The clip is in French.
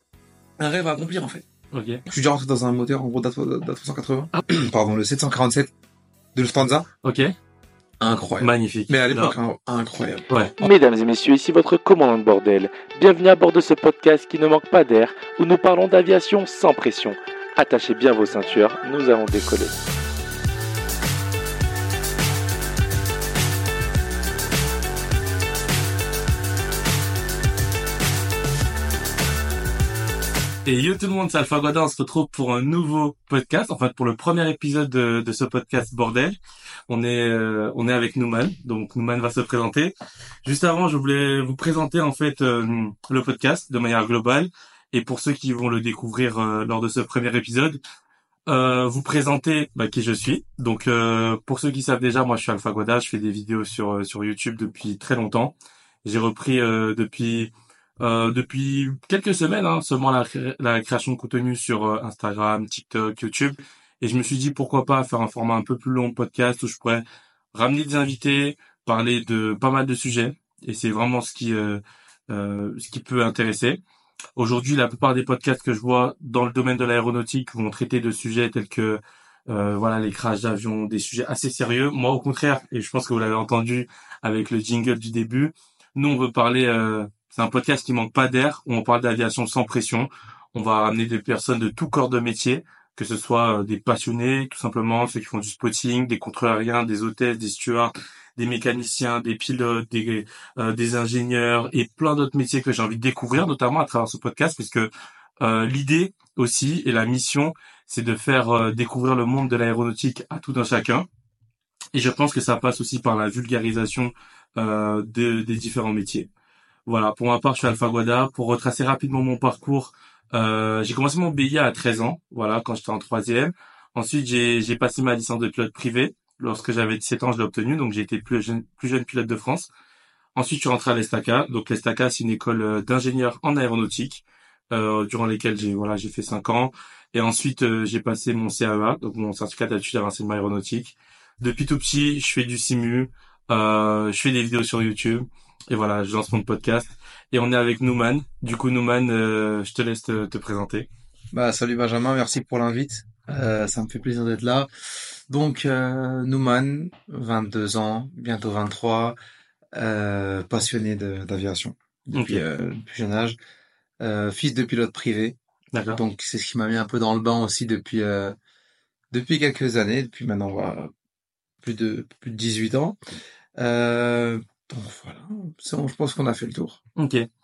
un rêve à accomplir en fait. Ok. Je suis déjà rentré dans un moteur en gros d'A380. Ah. Pardon, le 747 de Lufthansa. Ok. Incroyable. Magnifique. Mais Non. à l'époque, hein, incroyable. Mesdames et messieurs, ici votre commandant de bordel. Bienvenue à bord de ce podcast qui ne manque pas d'air, où nous parlons d'aviation sans pression. Attachez bien vos ceintures, nous allons décoller. Et yo tout le monde, c'est Alpha Guada, on se retrouve pour un nouveau podcast, enfin pour le premier épisode de, de ce podcast bordel. On est euh, on est avec Nouman, donc Nouman va se présenter. Juste avant, je voulais vous présenter en fait euh, le podcast de manière globale et pour ceux qui vont le découvrir euh, lors de ce premier épisode, euh, vous présenter bah, qui je suis. Donc euh, pour ceux qui savent déjà, moi je suis Alpha Guada, je fais des vidéos sur euh, sur YouTube depuis très longtemps. J'ai repris euh, depuis euh, depuis quelques semaines hein, seulement la, cré- la création de contenu sur euh, Instagram, TikTok, YouTube. Et je me suis dit pourquoi pas faire un format un peu plus long de podcast où je pourrais ramener des invités, parler de pas mal de sujets. Et c'est vraiment ce qui euh, euh, ce qui peut intéresser. Aujourd'hui, la plupart des podcasts que je vois dans le domaine de l'aéronautique vont traiter de sujets tels que euh, voilà les crashs d'avions, des sujets assez sérieux. Moi, au contraire, et je pense que vous l'avez entendu avec le jingle du début, nous on veut parler euh, c'est un podcast qui manque pas d'air, où on parle d'aviation sans pression. On va ramener des personnes de tout corps de métier, que ce soit euh, des passionnés, tout simplement, ceux qui font du spotting, des contrôleurs aériens, des hôtesses, des stewards, des mécaniciens, des pilotes, des, euh, des ingénieurs et plein d'autres métiers que j'ai envie de découvrir, notamment à travers ce podcast, puisque euh, l'idée aussi et la mission, c'est de faire euh, découvrir le monde de l'aéronautique à tout un chacun. Et je pense que ça passe aussi par la vulgarisation euh, de- des différents métiers. Voilà, pour ma part, je suis Alpha Guada. Pour retracer rapidement mon parcours, euh, j'ai commencé mon BIA à 13 ans, voilà, quand j'étais en troisième. Ensuite, j'ai j'ai passé ma licence de pilote privé. Lorsque j'avais 17 ans, je l'ai obtenue, donc j'ai été plus jeune, plus jeune pilote de France. Ensuite, je suis rentré à l'ESTACA. Donc l'ESTACA, c'est une école euh, d'ingénieurs en aéronautique, euh, durant lesquelles j'ai voilà, j'ai fait 5 ans. Et ensuite, euh, j'ai passé mon CAEA, donc mon certificat d'aptitude à l'enseignement aéronautique. Depuis tout petit, je fais du simu, euh, je fais des vidéos sur YouTube. Et voilà, je lance mon podcast. Et on est avec Nouman. Du coup, Nouman, euh, je te laisse te, te présenter. Bah, salut Benjamin, merci pour l'invite. Euh, ça me fait plaisir d'être là. Donc, euh, Nouman, 22 ans, bientôt 23, euh, passionné de- d'aviation depuis, Ok. euh, depuis jeune âge, euh, fils de pilote privé. D'accord. Donc, c'est ce qui m'a mis un peu dans le bain aussi depuis, euh, depuis quelques années, depuis maintenant voilà, plus de, plus de 18 ans. Euh, donc voilà, C'est- je pense qu'on a fait le tour. Ok.